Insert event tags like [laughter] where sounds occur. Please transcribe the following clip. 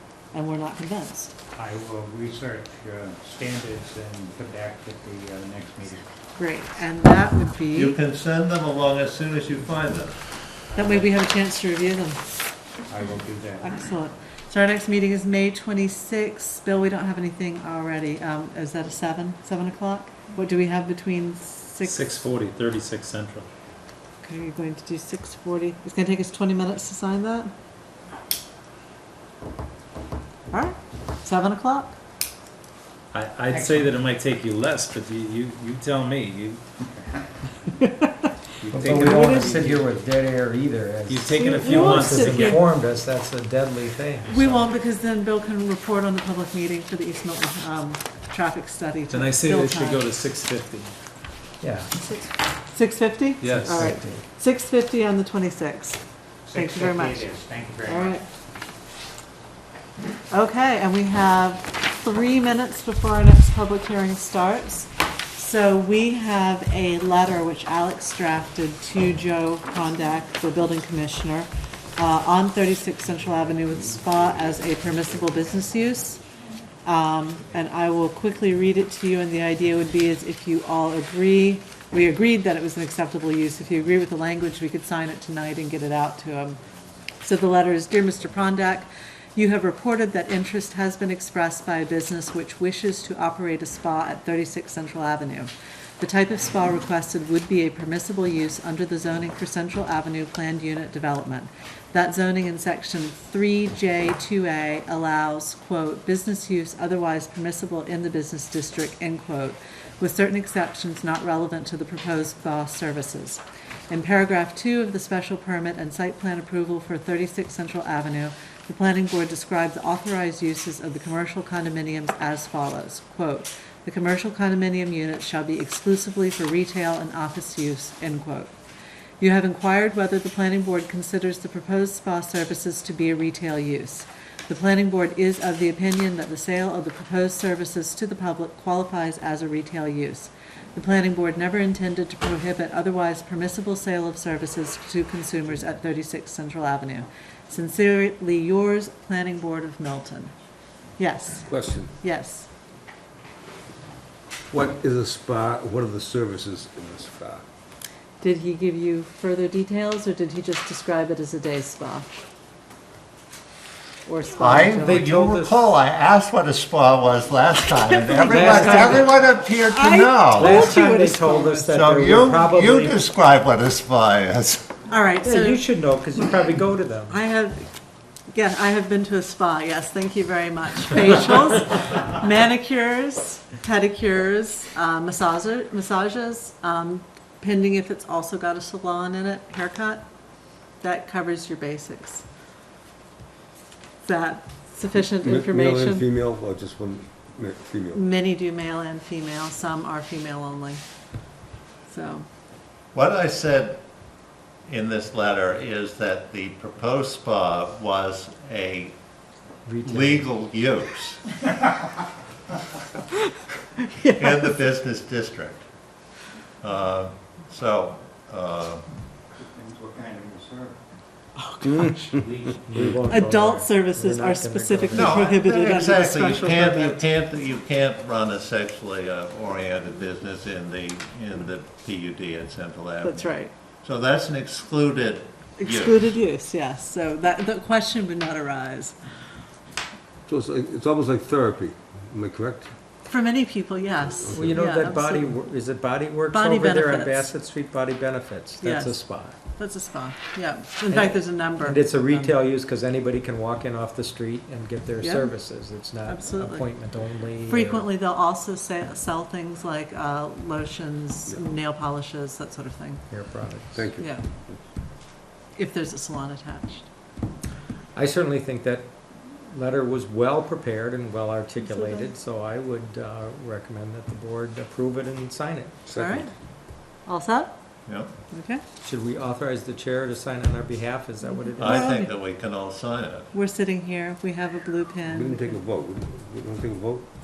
And we're not convinced. I will research uh, standards and come back at the uh, next meeting. Great, and that would You be, can send them along as soon as you find them. that way we have a chance to review them. I will do that. Excellent. So our next meeting is May twenty-sixth. Bill, we don't have anything already. Um, is that a seven, seven o'clock? What do we have between six? Six forty, thirty-six central. Okay, you're going to do six forty. It's gonna take us twenty minutes to sign that? All right, seven o'clock? I, I'd say that it might take you less, but you, you, you tell [laughs] me, you. You've But we taken, don't want What to is- sit here with dead air either, you've as taken a You few won't months sit to they here. get, informed us, that's a deadly thing. We so. won't, because then Bill can report on the public meeting for the East Milton, um, traffic study. then I say they should go to six fifty. Yeah. Six fifty? Yes. All right, safety. six fifty on the twenty-sixth. Thank you very much. 6:50 it is. Thank you All very much. right. Okay, and we have three minutes before our next public hearing starts. So we have a letter which Alex drafted to Joe Kondak, the building commissioner, uh, on 36 Central Avenue with spa as a permissible business use. Um, And I will quickly read it to you, and the idea would be is if you all agree, we agreed that it was an acceptable use. If you agree with the language, we could sign it tonight and get it out to him. So the letter is, Dear Mr. Prondak, you have reported that interest has been expressed by a business which wishes to operate a spa at 36 Central Avenue. The type of spa requested would be a permissible use under the zoning for Central Avenue Planned Unit Development. That zoning in section 3J2A allows, quote, "business use otherwise permissible in the business district," end quote, with certain exceptions not relevant to the proposed spa services. In paragraph two of the special permit and site plan approval for 36 Central Avenue, the planning board described the authorized uses of the commercial condominiums as follows, quote, "The commercial condominium units shall be exclusively for retail and office use," end quote. You have inquired whether the planning board considers the proposed spa services to be a retail use. The planning board is of the opinion that the sale of the proposed services to the public qualifies as a retail use. The planning board never intended to prohibit otherwise permissible sale of services to consumers at 36 Central Avenue. Sincerely yours, Planning Board of Milton. Yes, Question, yes. what is a spa, what are the services in a spa? Did he give you further details, or did he just describe it as a day spa? Or spa? in general? If you recall, I asked what a spa was last time, [laughs] and Last everyone, time- everyone appeared to I- [laughs] know. Last you time what they it's told called. us that So there were you, you probably, describe what a spa is. All right, Yeah, you so should know, because you probably go to them. I have, yeah, I have been to a spa, yes, thank you very [laughs] much. Facials, manicures, pedicures, uh, massager- massages, um, pending if it's also got a salon in it, haircut. That covers your basics. Is that sufficient Ma- Male information? and female, or just one, ma- female? Many do male and female, some are female only. So, What I said in this letter is that the proposed spa was a legal [laughs] use in the business district. Uh, So, uh, Depends what kind of reserve. We won't go adult there. services We're not gonna go are specifically there. no, prohibited under the exactly, you special can't, you permit. can't, you can't run a sexually uh, oriented business in the, in the PUD at Central Avenue. That's right. So that's an excluded use. Excluded use, yes, so that, the question would not arise. So it's like, it's almost like therapy, am I correct? For many people, yes. Well, you know Yeah, that Body, absolutely. Wor- is it Body Works Body over there on Benefits. Bassett Street, Body Benefits? That's a Yes. spa. That's a spa, yeah. In fact, there's a number. And it's a of them. retail use, because anybody can walk in off the street and get their Um, Yeah. services. It's not Absolutely. appointment only. or- Frequently, they'll also sa- sell things like uh, lotions, nail polishes, that sort of thing, Hair products. Thank you. yeah. If there's a salon attached. I certainly think that letter was well-prepared and well-articulated, so I would uh, recommend that the board approve it and sign it. All Second. right? All set? Yeah. Okay. Should we authorize the chair to sign on our behalf? Is that what it is? I think that we can all sign it. We're sitting here, we have a blue We pen. didn't take a vote, we we don't take a vote?